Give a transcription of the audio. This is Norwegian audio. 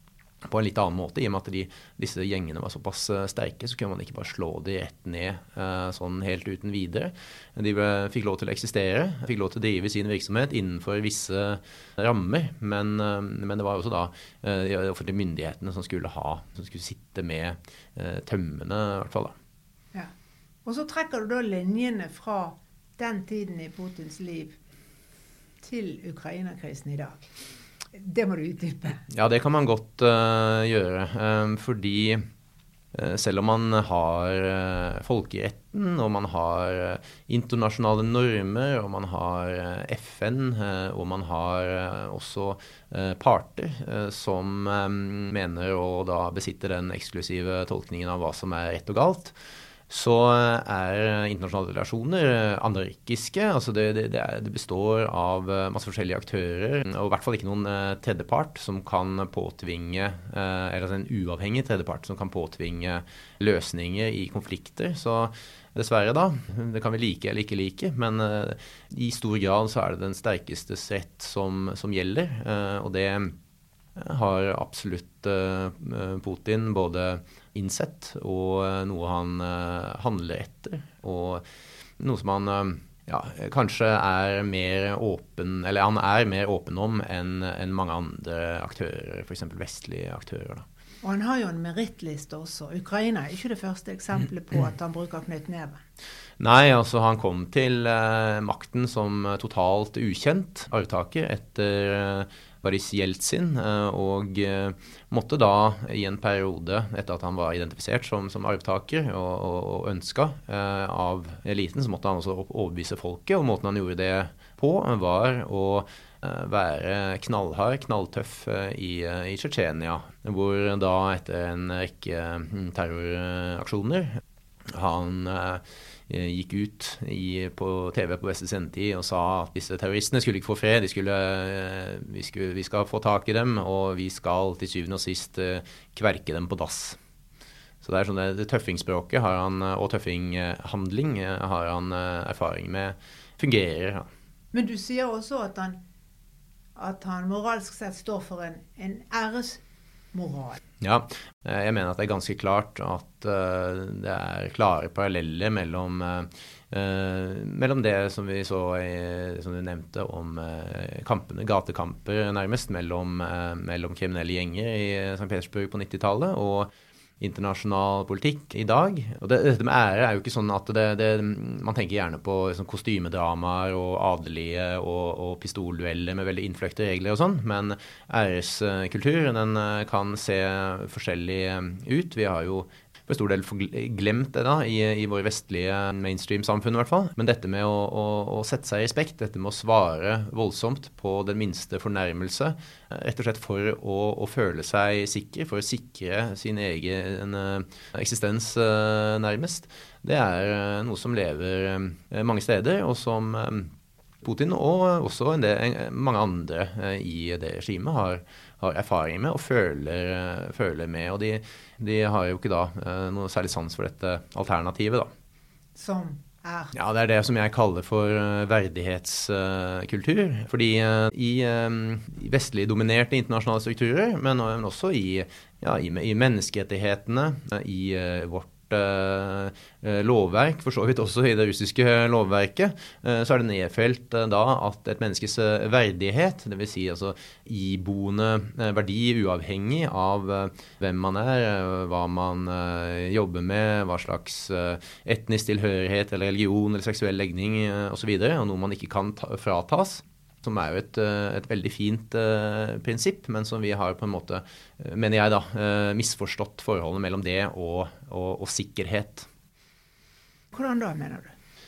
på en litt annen måte. I og med at de, disse gjengene var såpass uh, sterke, så kunne man ikke bare slå de rett ned sånn helt uten videre. De fikk lov til å eksistere, fikk lov til å drive sin virksomhet innenfor visse rammer. Men, men det var også da de offentlige myndighetene som skulle ha, som skulle sitte med tømmene, i hvert fall. da. Ja. Og så trekker du da linjene fra den tiden i Putins liv til Ukraina-krisen i dag. Det må du utdype. Ja, det kan man godt uh, gjøre. Um, fordi uh, selv om man har uh, folkeretten, og man har internasjonale normer, og man har FN, og man har også parter som um, mener å da besitte den eksklusive tolkningen av hva som er rett og galt, så er internasjonale relasjoner anarkiske. Altså det, det, det, består av eh, masse forskjellige aktører, og i hvert fall ikke noen eh, tredjepart som kan påtvinge eh, Eller altså en uavhengig tredjepart som kan påtvinge løsninger i konflikter. Så dessverre, da. Det kan vi like eller ikke like, men i stor grad så er det den sterkestes rett som, som gjelder. og det har absolutt Putin både innsett, og eh, noe han eh, handler etter. Og noe som han eh, ja, kanskje er mer åpen Eller han er mer åpen om enn en mange andre aktører, f.eks. vestlige aktører. da. Og han har jo en merittliste også. Ukraina er ikke det første eksempelet på at han bruker knyttneven. Nei, altså han kom til makten som totalt ukjent arvtaker etter Boris Jeltsin, eh, og eh, måtte da i en periode, etter at han var identifisert som, som arvtaker og, og, og ønska eh, av eliten, så måtte han også overbevise folket. Og måten han gjorde det på, var å være knallhard, knalltøff i, i Tsjetsjenia. Hvor da etter en rekke hm, terroraksjoner Han gikk ut i, på TV på beste sendetid og sa at disse terroristene skulle ikke få fred. Skulle, vi, skulle, vi, skal få tak i dem, og vi skal til syvende og sist kverke dem på dass. Så det er sånn det, det tøffingspråket han, og tøffinghandling har han erfaring med fungerer. Men du sier også at han, at han moralsk sett står for en, en æresmoral. Ja, jeg mener at det er ganske klart at uh, det er klare paralleller mellom, uh, mellom det som vi så i, som du nevnte om kampene, gatekamper nærmest, mellom, mellom kriminelle gjenger i St. Petersburg på 90-tallet, og internasjonal politikk i dag. Og det, dette med ære er jo ikke sånn at det, det, Man tenker gjerne på liksom, kostymedramaer og adelige og, og pistoldueller med veldig innfløkte regler og sånn, men æreskultur den kan se forskjellig ut. Vi har jo for stor del glemt det da, i, i vår vestlige mainstream-samfunn i hvert fall. Men dette med å, å, å, sette seg i respekt, dette med å svare voldsomt på den minste fornærmelse, eh, rett og slett for å, å føle seg sikker, for å sikre sin egen uh, eksistens uh, nærmest, det er noe som lever mange steder, og som Putin og også en del, mange andre i det regimet har har erfaring med og føler, eh, føler med. Og de, de, har jo ikke da eh, noe særlig sans for dette alternativet, da. Som er? Ja, det er det som jeg kaller for eh, verdighetskultur. Fordi i, i vestlig dominerte internasjonale strukturer, men også i, ja, i, i menneskerettighetene, i vårt Eh, eh, lovverk, for så vidt også i det russiske lovverket, eh, så er det nedfelt da at et menneskes verdighet, dvs. Si altså iboende verdi uavhengig av hvem man er, hva man jobber med, hva slags etnisk tilhørighet eller religion eller seksuell legning osv., og, så videre, og noe man ikke kan fratas som er jo et, eh, et veldig fint uh, prinsipp, men som vi har på en måte, uh, mener jeg da, uh, misforstått forholdet mellom det og, og, og, sikkerhet. Hvordan da, mener du?